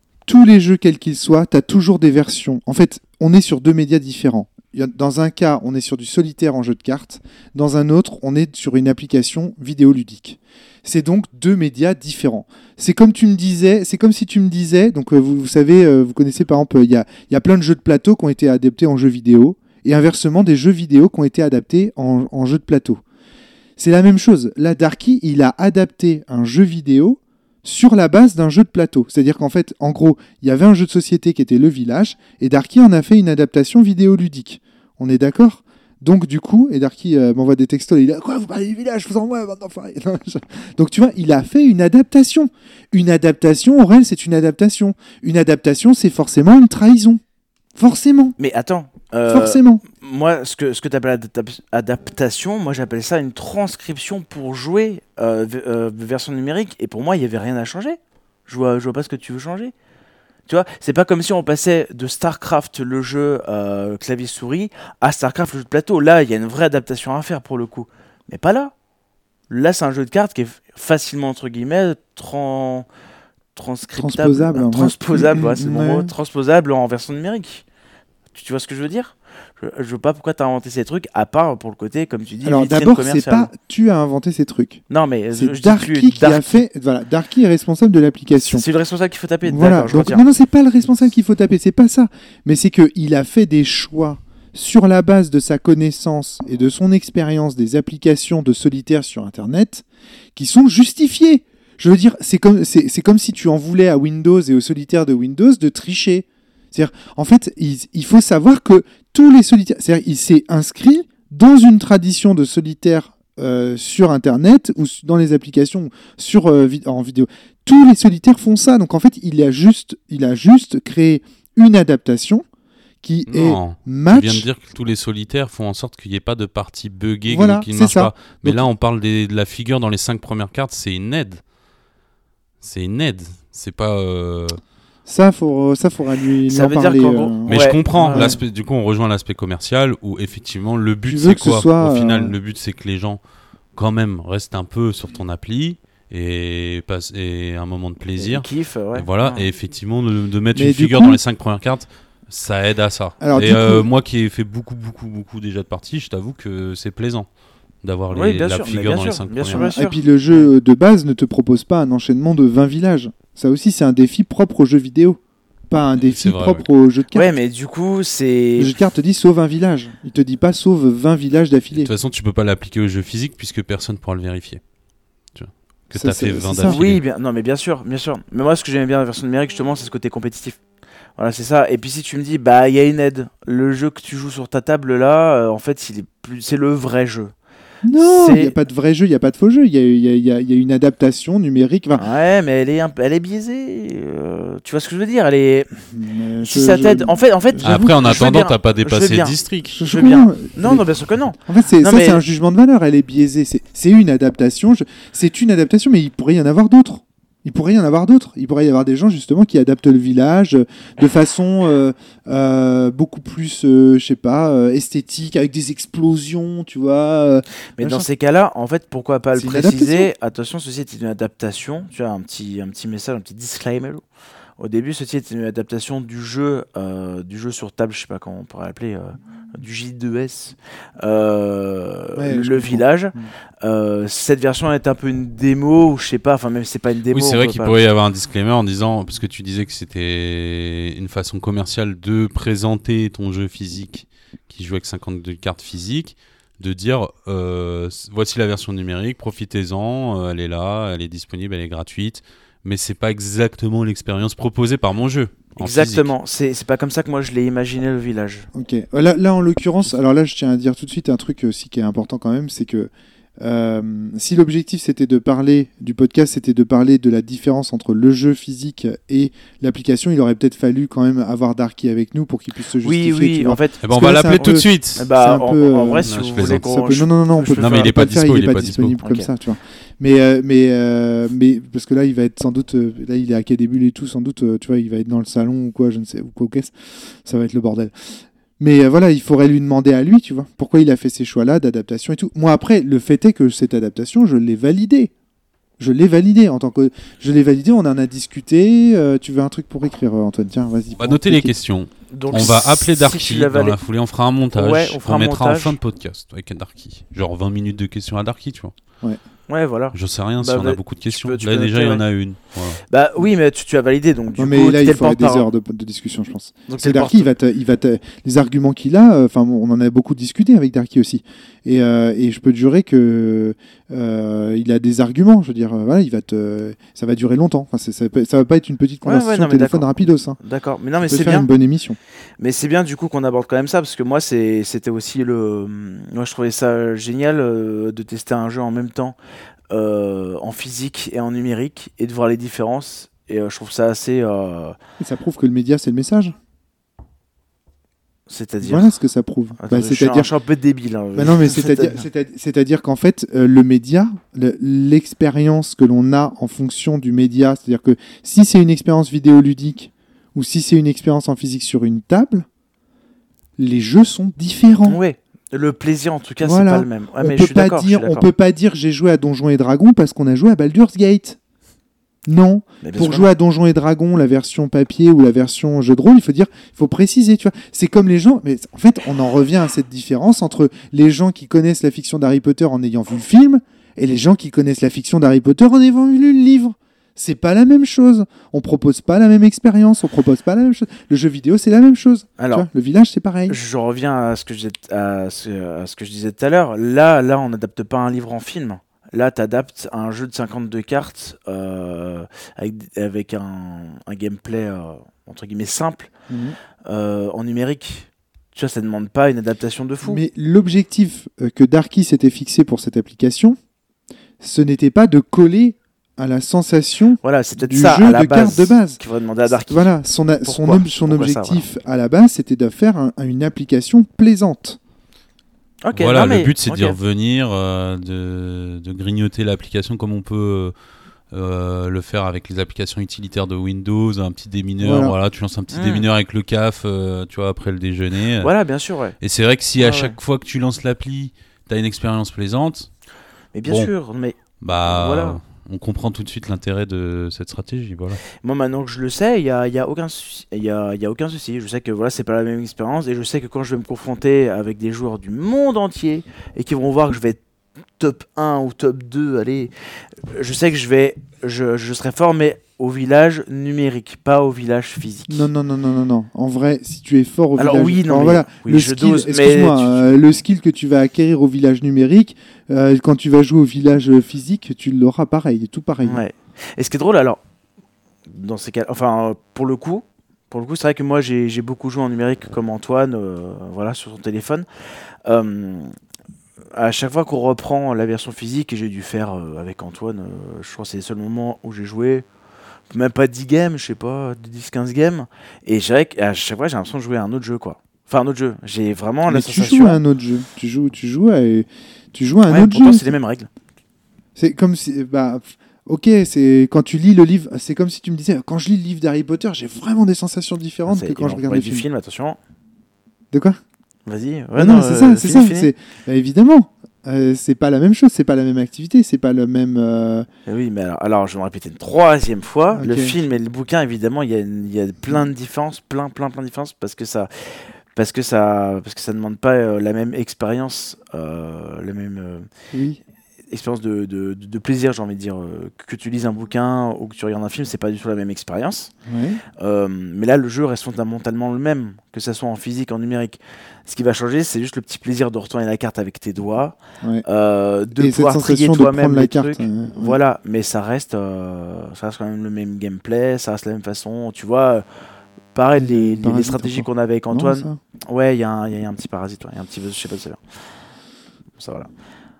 tous les jeux quels qu'ils soient, t'as toujours des versions. En fait, on est sur deux médias différents. Dans un cas, on est sur du solitaire en jeu de cartes. Dans un autre, on est sur une application vidéoludique. C'est donc deux médias différents. C'est comme tu me disais, c'est comme si tu me disais, donc euh, vous, vous savez, euh, vous connaissez par exemple, il y a, il y a plein de jeux de plateau qui ont été adaptés en jeux vidéo, et inversement des jeux vidéo qui ont été adaptés en, en jeux de plateau. C'est la même chose. Là, Darky, il a adapté un jeu vidéo sur la base d'un jeu de plateau. C'est-à-dire qu'en fait, en gros, il y avait un jeu de société qui était Le Village, et Darky en a fait une adaptation vidéoludique. On est d'accord? Donc du coup, et Darky euh, m'envoie des textos, il a quoi Vous parlez du village Vous en moi, bande d'enfoirés Non, je- Donc tu vois, il a fait une adaptation. Une adaptation, Aurel, c'est une adaptation. Une adaptation, c'est forcément une trahison. Forcément. Mais attends. euh, Forcément. Moi, ce que, ce que tu appelles adaptation, moi j'appelle ça une transcription pour jouer euh, euh, version numérique. Et pour moi, il n'y avait rien à changer. Je vois, je vois pas ce que tu veux changer. Tu vois, c'est pas comme si on passait de StarCraft, le jeu clavier-souris, à StarCraft, le jeu de plateau. Là, il y a une vraie adaptation à faire pour le coup. Mais pas là. Là, c'est un jeu de cartes qui est facilement, entre guillemets, tran... transcriptable. Transposable, ouais. Transposable, ouais, c'est mon Ouais. mot. Transposable en version numérique. Tu, tu vois ce que je veux dire? Je, je vois pas pourquoi tu as inventé ces trucs, à part pour le côté, comme tu dis, Alors d'abord, c'est pas tu as inventé ces trucs. Non, mais C'est Darky qui Dark- a fait. Voilà, Darky est responsable de l'application. C'est le responsable qu'il faut taper. Voilà. Je Donc, non, non, c'est pas le responsable qu'il faut taper, c'est pas ça. Mais c'est que il a fait des choix sur la base de sa connaissance et de son expérience des applications de solitaire sur Internet qui sont justifiées. Je veux dire, c'est comme, c'est, c'est comme si tu en voulais à Windows et au solitaire de Windows de tricher. C'est-à-dire, en fait, il, il faut savoir que tous les solitaires, c'est-à-dire, il s'est inscrit dans une tradition de solitaire euh, sur Internet ou dans les applications sur, euh, en vidéo. Tous les solitaires font ça. Donc, en fait, il a juste, il a juste créé une adaptation qui Non. est Tu match. viens de dire que tous les solitaires font en sorte qu'il n'y ait pas de partie buggée Voilà, qui ne c'est marche ça. pas. Mais Donc- là, on parle des- de la figure dans les cinq premières cartes, c'est une aide. C'est une aide. C'est pas. euh, Ça, faut, ça faudra lui Ça en veut dire parler. euh, Mais Ouais, je comprends ouais. l'aspect. Du coup, on rejoint l'aspect commercial où effectivement le but c'est ce quoi? soit, Au final, euh, le but c'est que les gens quand même restent un peu sur ton appli et passent et un moment de plaisir. Kiff, ouais. Et voilà. Ouais. Et effectivement, de, de mettre Mais une figure coup- dans les cinq premières cartes, ça aide à ça. Alors, et euh, coup- moi qui ai fait beaucoup, beaucoup, beaucoup déjà de parties, je t'avoue que c'est plaisant d'avoir Oui, la sûr, figure dans les sûr, cinq bien sûr, Et puis le jeu de base ne te propose pas un enchaînement de 20 villages. Ça aussi, c'est un défi propre au jeu vidéo. Pas un défi vrai, propre au jeu de cartes. Ouais, mais du coup, c'est. Le jeu de cartes te dit sauve un village. Il te dit pas sauve 20 villages De d'affilée. toute façon, tu peux pas l'appliquer au jeu physique puisque personne pourra le vérifier. Tu vois. Que t'as fait c'est 20 ça. d'affilée. Oui, bien, non, mais bien sûr, bien sûr. Mais moi, ce que j'aime bien dans la version numérique, justement, c'est ce côté compétitif. Voilà, c'est ça. Et puis si tu me dis, bah, il y a une aide. Le jeu que tu joues sur ta table là, euh, en fait, c'est le vrai jeu. Non, il n'y a pas de vrai jeu, il n'y a pas de faux jeu. Il y a, il y a- il y a- il y a une adaptation numérique. Enfin, Ouais, mais elle est, un peu- elle est biaisée. euh, tu vois ce que je veux dire Elle est. euh, Si je- ça je- t'aide, en fait, en fait. Après, en je attendant, t'as pas je dépassé bien. district. je- je je veux bien. Non, non, bien sûr que non. En fait, c'est, Non, ça, mais- c'est un jugement de valeur. Elle est biaisée. C'est, c'est une adaptation. je- C'est une adaptation, mais il pourrait y en avoir d'autres. Il pourrait y en avoir d'autres. Il pourrait y avoir des gens justement qui adaptent le village euh, de façon euh, euh, beaucoup plus, euh, je sais pas, esthétique, avec des explosions, tu vois. Mais dans ces cas-là, en fait, pourquoi pas le préciser? Attention, ceci est une adaptation. Tu as un petit, un petit message, un petit disclaimer. Au début, ceci est une adaptation du jeu, du jeu sur table, je sais pas comment on pourrait l'appeler, du J2S, euh, Ouais, le village. Mm. Euh, cette version est un peu une démo, ou je sais pas, enfin même c'est pas une démo. Oui, c'est vrai qu'il pourrait y avoir un disclaimer en disant, parce que tu disais que c'était une façon commerciale de présenter ton jeu physique qui joue avec 52 cartes physiques, de dire euh, voici la version numérique, profitez-en, elle est là, elle est disponible, elle est gratuite, mais c'est pas exactement l'expérience proposée par mon jeu. En Exactement, c'est c'est pas comme ça que moi je l'ai imaginé le village. Ok. Là, là, en l'occurrence, alors là, je tiens à dire tout de suite un truc aussi qui est important quand même, c'est que euh, si l'objectif c'était de parler du podcast, c'était de parler de la différence entre le jeu physique et l'application, il aurait peut-être fallu quand même avoir Darky avec nous pour qu'il puisse se justifier. Oui, oui, en fait. Eh ben, on va l'appeler tout de suite. bah, en, peu, en euh, vrai, si non, vous je voulez qu'on. Peut- non, non, non, on peut, Non, mais il est pas le faire, dispo, il il est est pas pas dispo. disponible comme ça, tu vois. Mais, euh, mais, euh, mais parce que là, il va être sans doute, là, il est à quai début et tout, sans doute, tu vois, il va être dans le salon ou quoi, je ne sais, ou quoi qu'est-ce, ça va être le bordel. Mais euh, voilà, il faudrait lui demander à lui, tu vois, pourquoi il a fait ces choix-là d'adaptation et tout. Moi, après, le fait est que cette adaptation, je l'ai validée. Je l'ai validée en tant que, je l'ai validée. On en a discuté. euh, tu veux un truc pour écrire, euh, Antoine? Tiens, vas-y. On va noter les questions. Donc, On va appeler Darky dans valé- la foulée, on fera un montage. Ouais, on fera un mettra en fin de podcast avec Darky. Genre 20 minutes de questions à Darky, tu vois. Ouais, voilà. Je sais rien si Bah, on a beaucoup de questions. peux- tu Là déjà, il y en a une. Voilà. Bah oui, mais tu, tu as validé, donc du Non, coup, mais là, il faudrait des heures de, de discussion, je pense. C'est Darky, il va te, il va te- les arguments qu'il a, euh, enfin, on en a beaucoup discuté avec Darky aussi. Et, euh, et je peux te jurer que euh, il a des arguments. Je veux dire, euh, voilà, il va te, ça va durer longtemps. Enfin, ça, ça va pas être une petite Ouais, ouais, conversation non, téléphone rapidos. Hein. D'accord, mais non, mais c'est bien. une bonne émission. Mais c'est bien du coup qu'on aborde quand même ça parce que moi c'était aussi le moi je trouvais ça génial euh, de tester un jeu en même temps en physique et en numérique et de voir les différences et je trouve ça assez Et ça prouve que le média, c'est le message. C'est-à-dire Voilà ce que ça prouve. Attends, Bah, je, suis un, c'est-à-dire je suis un peu débile. hein. Bah non, mais c'est-à-dire, c'est-à- c'est-à-dire qu'en fait, euh, le média, le- l'expérience que l'on a en fonction du média, c'est-à-dire que si c'est une expérience vidéoludique ou si c'est une expérience en physique sur une table, les jeux sont différents. Ouais. Le plaisir en tout cas Voilà. c'est pas le même. On mais je peut suis pas dire, on peut pas dire j'ai joué à Donjons et Dragons parce qu'on a joué à Baldur's Gate. Non, pour jouer à Donjons et Dragons, la version papier ou la version jeu de rôle, il faut dire, il faut préciser, tu vois. C'est comme les gens, mais en fait, on en revient à cette différence entre les gens qui connaissent la fiction d'Harry Potter en ayant vu le film et les gens qui connaissent la fiction d'Harry Potter en ayant lu le livre. C'est pas la même chose. On propose pas la même expérience, on propose pas la même chose. Le jeu vidéo, c'est la même chose. Alors, vois. le village, c'est pareil. je reviens à ce que je, disais- à ce, à ce que je disais tout à l'heure. Là, là, on n'adapte pas un livre en film. Là, tu adaptes un jeu de 52 cartes euh, avec, avec un, un gameplay euh, entre guillemets simple Mhm. euh, en numérique. Tu vois, ça ne demande pas une adaptation de fou. Mais l'objectif que Darky s'était fixé pour cette application, ce n'était pas de coller à la sensation Voilà, du ça jeu à la de base. cartes de base. Qu'il faudrait demander à Darky. Voilà, son, a- son, Pourquoi ob- son Pourquoi ça, objectif à la base, c'était de faire un- une application plaisante. Ok, voilà, mais- le but c'est ok. d'y revenir, euh, de, de grignoter l'application comme on peut euh, le faire avec les applications utilitaires de Windows, un petit démineur. Voilà. Voilà, tu lances un petit Hmm. démineur avec le CAF, euh, tu vois, après le déjeuner. Voilà, bien sûr, ouais. Et c'est vrai que si à ouais. chaque fois que tu lances l'appli, tu as une expérience plaisante, Mais bien Bon. sûr, mais bah Voilà. On comprend tout de suite l'intérêt de cette stratégie. Voilà. moi maintenant que je le sais, il y a, y a aucun souci. A, a aucun souci. Je sais que voilà, c'est pas la même expérience et je sais que quand je vais me confronter avec des joueurs du monde entier et qui vont voir que je vais être top 1 ou top 2, allez, je sais que je vais, je, je serai fort, mais au village numérique, pas au village physique. Non, non, non, non, non, non. En vrai, si tu es fort au Alors village... oui, non, Alors voilà, oui, le je skill, dose, mais excuse-moi, tu- euh, le skill que tu vas acquérir au village numérique, euh, quand tu vas jouer au village physique, tu l'auras pareil, tout pareil. Ouais. Et ce qui est drôle, alors, dans ces cas, enfin, pour le coup, pour le coup, c'est vrai que moi j'ai j'ai beaucoup joué en numérique comme Antoine, euh, voilà, sur son téléphone. À chaque fois qu'on reprend la version physique, et j'ai dû faire avec Antoine, je crois que c'est les seuls moments où j'ai joué, même pas 10 games, je sais pas, 10-15 games, et c'est qu'à chaque fois j'ai l'impression de jouer à un autre jeu, quoi. Enfin, un autre jeu. J'ai vraiment la Mais tu sensation. joues à un autre jeu. Tu joues, tu joues à, tu joues à un Ouais, autre jeu. c'est les mêmes règles. C'est comme si, bah, ok, c'est quand tu lis le livre, c'est comme si tu me disais, quand je lis le livre d'Harry Potter, j'ai vraiment des sensations différentes C'est- que quand je regarde le du film. film, attention. De quoi? Vas-y. Ouais, Ah non, non, c'est euh, ça, c'est fini, ça. c'est- bah, évidemment, euh, c'est pas la même chose, c'est pas la même activité, c'est pas le même. euh, Eh Oui, mais alors, alors, je vais me répéter une troisième fois. Le film et le bouquin, évidemment, il y a, y plein de différences, plein, plein, plein de différences, parce que ça, parce que ça, parce que ça demande pas euh, la même expérience, la même Oui. expérience de, de, de- de plaisir, j'ai envie de dire. que tu lises un bouquin ou que tu regardes un film, c'est pas du tout la même expérience. Mais là, le jeu reste fondamentalement le même, que ça soit en physique, en numérique. Ce qui va changer, c'est juste le petit plaisir de retourner la carte avec tes doigts, Ouais. euh, de Et pouvoir trier toi-même la les carte. trucs. euh, ouais. Voilà, mais ça reste, euh, ça reste quand même le même gameplay, ça reste la même façon. Tu vois, pareil, les, les- les, Parasite stratégies qu'on avait avec Antoine. ouais, il y, a un- il y a un petit parasite, il y a un petit, je sais pas si c'est bien. Ça voilà.